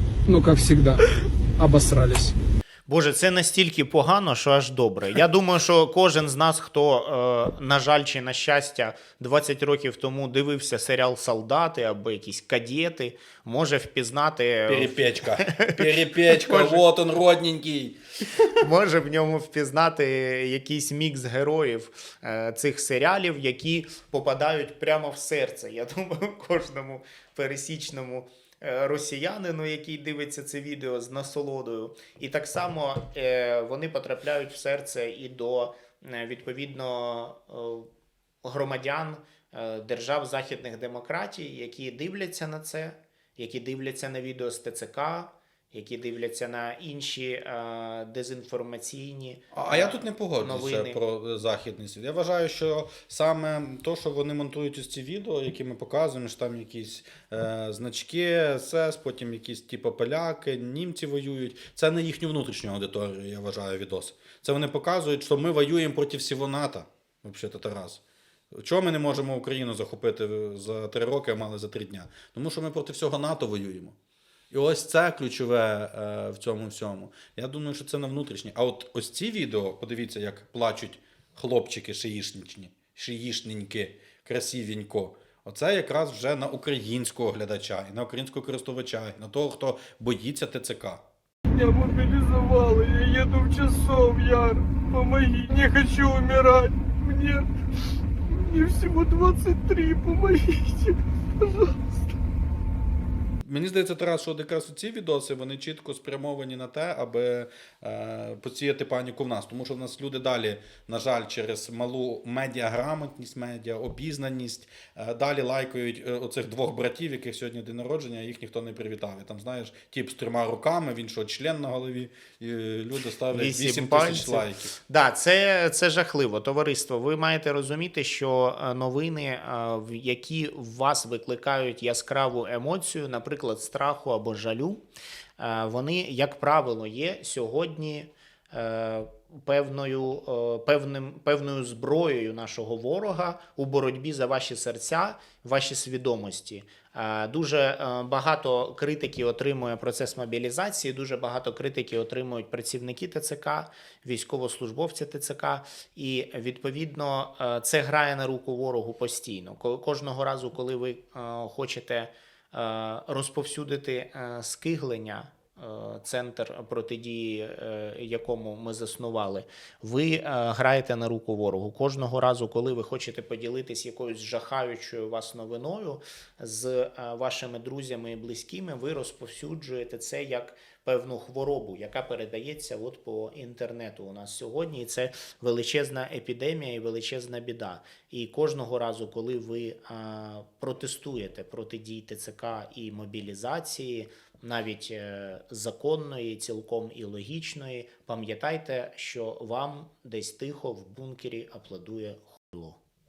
Ну, как всегда, обосрались. Боже, це настільки погано, що аж добре. Я думаю, що кожен з нас, хто, е, на жаль чи на щастя, 20 років тому дивився серіал Солдати або якісь кадети, може впізнати, Перепечка. Перепечка, вот он, родненький. може в ньому впізнати якийсь мікс героїв е, цих серіалів, які попадають прямо в серце. Я думаю, кожному пересічному е, росіянину, який дивиться це відео з насолодою. І так само е, вони потрапляють в серце і до е, відповідно е, громадян е, держав західних демократій, які дивляться на це, які дивляться на відео з ТЦК. Які дивляться на інші е, дезінформаційні А а я тут не погоджуюся про західний світ. Я вважаю, що саме то, що вони монтують ось ці відео, які ми показуємо, що там якісь е, значки, СС, потім якісь типу поляки, німці воюють. Це не їхню внутрішню аудиторію, я вважаю, відос. Це вони показують, що ми воюємо проти всього НАТО. Взагалі, то Тарас. Чого ми не можемо Україну захопити за три роки, а мали за три дня? Тому що ми проти всього НАТО воюємо. І ось це ключове е, в цьому всьому. Я думаю, що це на внутрішнє. А от ось ці відео, подивіться, як плачуть хлопчики шиїшничні, шиїшненьки, красивенько. Оце якраз вже на українського глядача, і на українського користувача, і на того, хто боїться ТЦК. Меня мобилизовали, я еду в часов, Яр. Помоги, не хочу умирать. Мне, мне всего 23, помогите, пожалуйста. Мені здається, Тарас, що от якраз ці відоси вони чітко спрямовані на те, аби е, посіяти паніку в нас. Тому що в нас люди далі, на жаль, через малу медіаграмотність, медіа, обізнаність, е, далі лайкають е, оцих двох братів, яких сьогодні день народження, їх ніхто не привітав. І там, знаєш, тіп з трьома руками, він що, член на голові, і люди ставлять Вісім 8 тисяч лайків. Да, це, це жахливо. Товариство, ви маєте розуміти, що е, новини, е, які в вас викликають яскраву емоцію, наприклад, страху або жалю, е, вони, як правило, є сьогодні е, певною, е, певним, певною зброєю нашого ворога у боротьбі за ваші серця, ваші свідомості. Дуже багато критики отримує процес мобілізації, дуже багато критики отримують працівники ТЦК, військовослужбовці ТЦК, і відповідно це грає на руку ворогу постійно. Кожного разу, коли ви хочете розповсюдити е, скиглення. Центр протидії, е, якому ми заснували, ви е, граєте на руку ворогу. Кожного разу, коли ви хочете поділитись якоюсь жахаючою вас новиною з е, вашими друзями і близькими, ви розповсюджуєте це як певну хворобу, яка передається от по інтернету у нас сьогодні. І це величезна епідемія і величезна біда. І кожного разу, коли ви а, протестуєте проти дій ТЦК і мобілізації, навіть е, законної, цілком і логічної, пам'ятайте, що вам десь тихо в бункері аплодує хуйло.